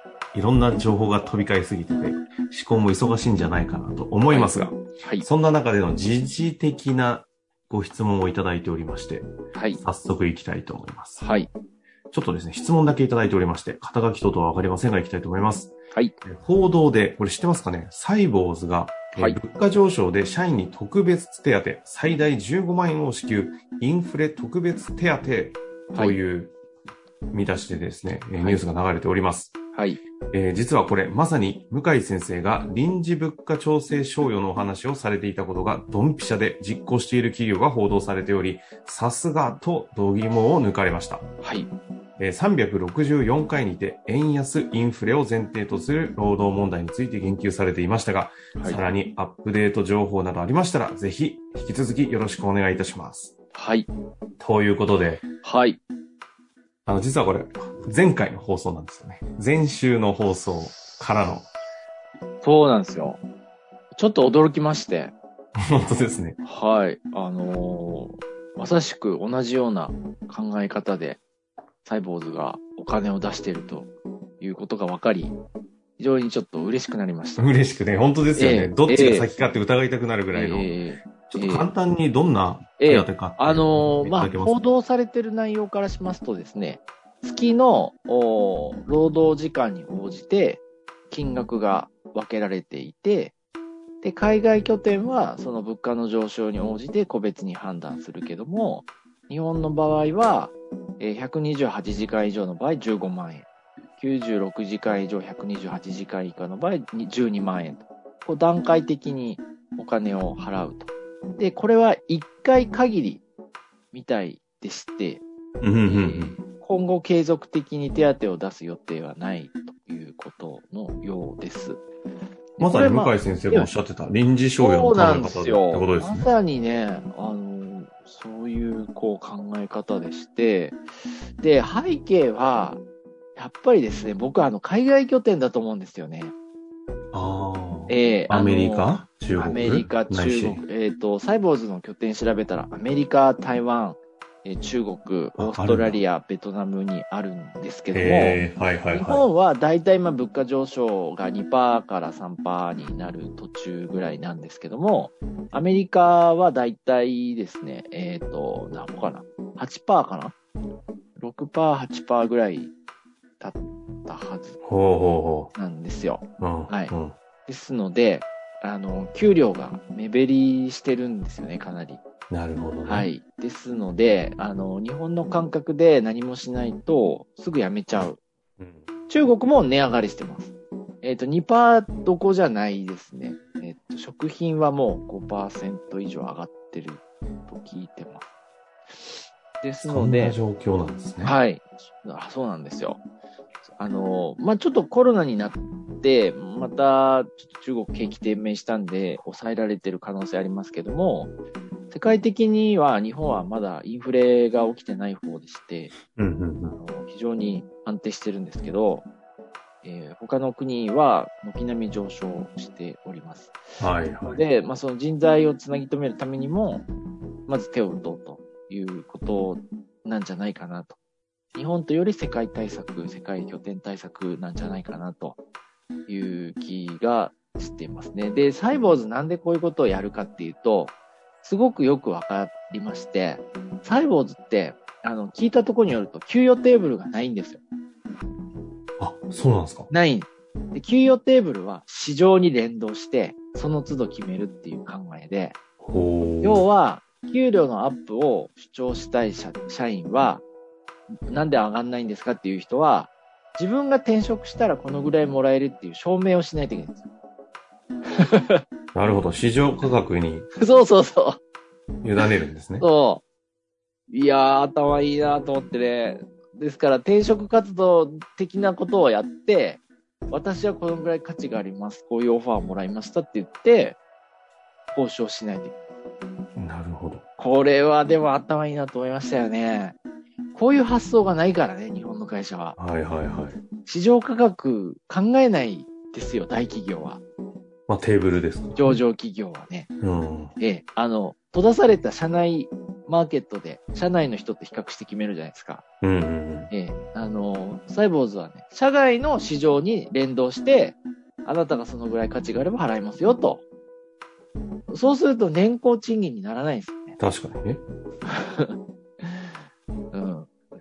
いろんな情報が飛び交いすぎてて、思考も忙しいんじゃないかなと思いますが、はい。そんな中での時事的なご質問をいただいておりまして、はい。早速行きたいと思います。はい。ちょっとですね、質問だけいただいておりまして、肩書き等々はわかりませんが行きたいと思います。はい。報道で、これ知ってますかね？サイボーズが、えーはい物価上昇で社員に特別手当、最大15万円を支給、インフレ特別手当という見出しでですね、えーニュースが流れております。はい。えー実はこれ、まさに向井先生が臨時物価調整賞与のお話をされていたことがドンピシャで実行している企業が報道されており、さすがと度肝を抜かれました。はい。えー364回にて円安インフレを前提とする労働問題について言及されていましたが、はいさらにアップデート情報などありましたら、ぜひ引き続きよろしくお願いいたします。はい。ということで、はい。あの、実はこれ、前回の放送なんですよね。前週の放送からの、そうなんですよ。ちょっと驚きまして。本当ですね。はい。あのーまさしく同じような考え方で、サイボーズがお金を出しているということが分かり、非常にちょっと嬉しくなりました。嬉しくね、本当ですよね。ええどっちが先かって疑いたくなるぐらいの。えちょっと簡単にどんな手当かってあのーまあ、報道されてる内容からしますとですね、月の労働時間に応じて金額が分けられていて、で、海外拠点はその物価の上昇に応じて個別に判断するけども、日本の場合は、えー128時間以上の場合15万円、96時間以上128時間以下の場合に12万円と、こう段階的にお金を払うと。で、これは1回限りみたいでして、えんー今後継続的に手当を出す予定はないということのようです。まさに向井先生がおっしゃってた臨時賞与の考え方ってんですよ。ことですねま。さにね、あの、そういうこう考え方でして、で、背景は、やっぱりですね、僕はあの海外拠点だと思うんですよね。ああ。ええアメリカ？中国？アメリカ、中国、えっ、と、サイボーズの拠点調べたら、アメリカ、台湾、えー中国、オーストラリア、ベトナムにあるんですけども、ええはいはいは日本は大体今物価上昇が2%から3%になる途中ぐらいなんですけども、アメリカは大体ですね、えっ、と、何歩かな ?8% かな ?6%、8%ぐらいだったはずなんですよ。はいうんですので、あの、給料が目減りしてるんですよね、かなり。なるほどね。は。い。ですので、あの、日本の感覚で何もしないと、すぐ辞めちゃう。うん中国も値上がりしてます。えっ、と、2%どこじゃないですね。えっ、と、食品はもう5%以上上がってると聞いてます。ですそので、んな状況なんですね。はい。あそうなんですよ。あの、まあ、ちょっとコロナになって、また、ちょっと中国景気低迷したんで、抑えられてる可能性ありますけども、世界的には日本はまだインフレが起きてない方でして、うんうんあの非常に安定してるんですけど、えー他の国は軒並み上昇しております。うん。はいはい。で、まあ、その人材をつなぎ止めるためにも、まず手を打とうということなんじゃないかなと。日本とより世界対策、世界拠点対策なんじゃないかなという気がしていますね。で、サイボーズなんでこういうことをやるかっていうと、すごくよくわかりまして、サイボーズって、あの、聞いたところによると、給与テーブルがないんですよ。あ、そうなんですか？ない。で、給与テーブルは市場に連動して、その都度決めるっていう考えで。要は、給料のアップを主張したい社社員は、なんで上がんないんですかっていう人は、自分が転職したらこのぐらいもらえるっていう証明をしないといけないんですよ。なるほど。市場価格に そうそうそう。委ねるんですね。そう。いやー、頭いいなと思ってね。ですから、転職活動的なことをやって、私はこのぐらい価値があります。こういうオファーをもらいましたって言って、交渉しないといけない。なるほど。これはでも頭いいなと思いましたよね。こういう発想がないからね、日本の会社は。はいはいはい。市場価格考えないですよ、大企業は。まあ、テーブルですか。上場企業はね。うん。ええ、あの、閉ざされた社内マーケットで、社内の人と比較して決めるじゃないですか。うんうんうん。ええ、あの、サイボーズはね、社外の市場に連動して、あなたがそのぐらい価値があれば払いますよと。そうすると年功賃金にならないんですよね。確かにね。うん。